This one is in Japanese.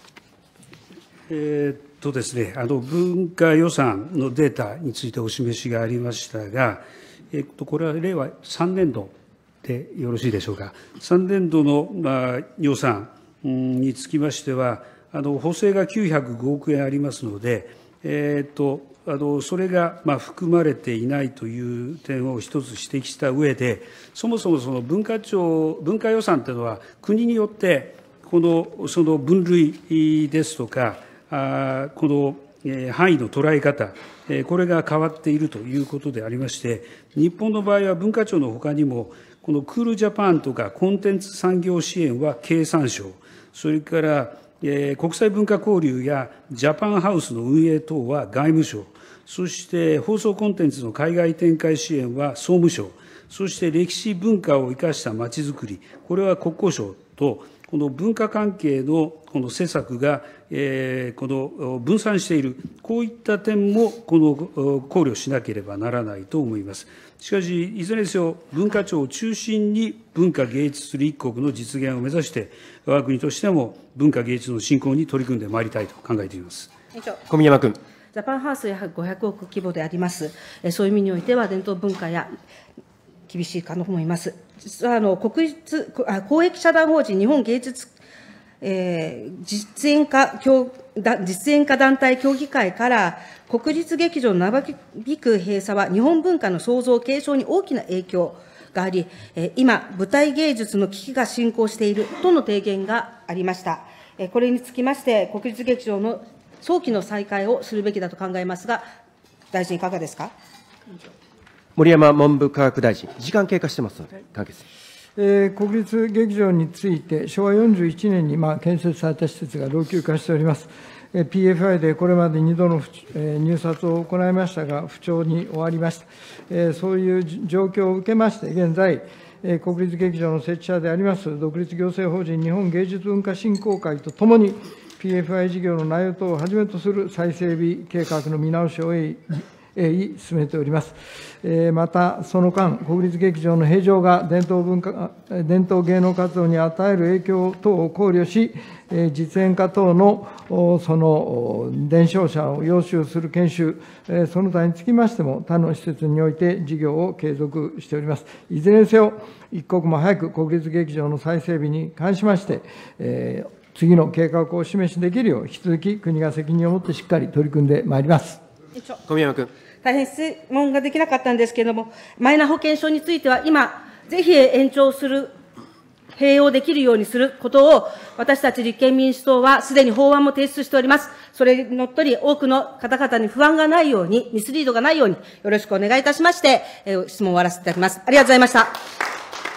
えーとですね、あの文化予算のデータについてお示しがありましたが、えっと、これは令和3年度でよろしいでしょうか。3年度の、まあ、予算につきましては、あの補正が905億円ありますので、えっと、あのそれがまあ含まれていないという点を一つ指摘した上で、そもそもその文化庁、文化予算というのは、国によって、このその分類ですとか、この範囲の捉え方、これが変わっているということでありまして、日本の場合は文化庁のほかにも、このクールジャパンとかコンテンツ産業支援は経産省、それから国際文化交流やジャパンハウスの運営等は外務省、そして放送コンテンツの海外展開支援は総務省、そして歴史文化を生かしたまちづくり、これは国交省と、この文化関係のこの施策が、えー、この分散している、こういった点もこの考慮しなければならないと思います。しかし、いずれにせよ、文化庁を中心に文化芸術する一国の実現を目指して、我が国としても文化芸術の振興に取り組んでまいりたいと考えています。小宮山君。ジャパンハウスや500億規模であります。そういう意味においては、伝統文化や厳しいかと思います。実はあの国立あ公益社団法人日本芸術、えー、実演化協実演化団体協議会から国立劇場の長引く閉鎖は日本文化の創造継承に大きな影響があり、今、舞台芸術の危機が進行しているとの提言がありました。これにつきまして、国立劇場の早期の再開をするべきだと考えますが、大臣いかがですか？森山文部科学大臣、時間経過してますので、関係えー、国立劇場について、昭和41年にまあ建設された施設が老朽化しております。えー PFI でこれまで2度の不えー入札を行いましたが、不調に終わりました。えーそういう状況を受けまして、現在、えー国立劇場の設置者であります、独立行政法人日本芸術文化振興会とともに、PFI 事業の内容等をはじめとする再整備計画の見直しを進めております。また、その間、国立劇場の平常が伝統文化、伝統芸能活動に与える影響等を考慮し、実演家等のその伝承者を要求する研修、その他につきましても、他の施設において事業を継続しております。いずれにせよ、一刻も早く国立劇場の再整備に関しまして、え次の計画をお示しできるよう、引き続き国が責任を持ってしっかり取り組んでまいります。小宮山君。大変質問ができなかったんですけれども、マイナ保険証については今、ぜひ延長する、併用できるようにすることを、私たち立憲民主党はすでに法案も提出しております。それにのっとり、多くの方々に不安がないように、ミスリードがないように、よろしくお願いいたしまして、え質問を終わらせていただきます。ありがとうございました。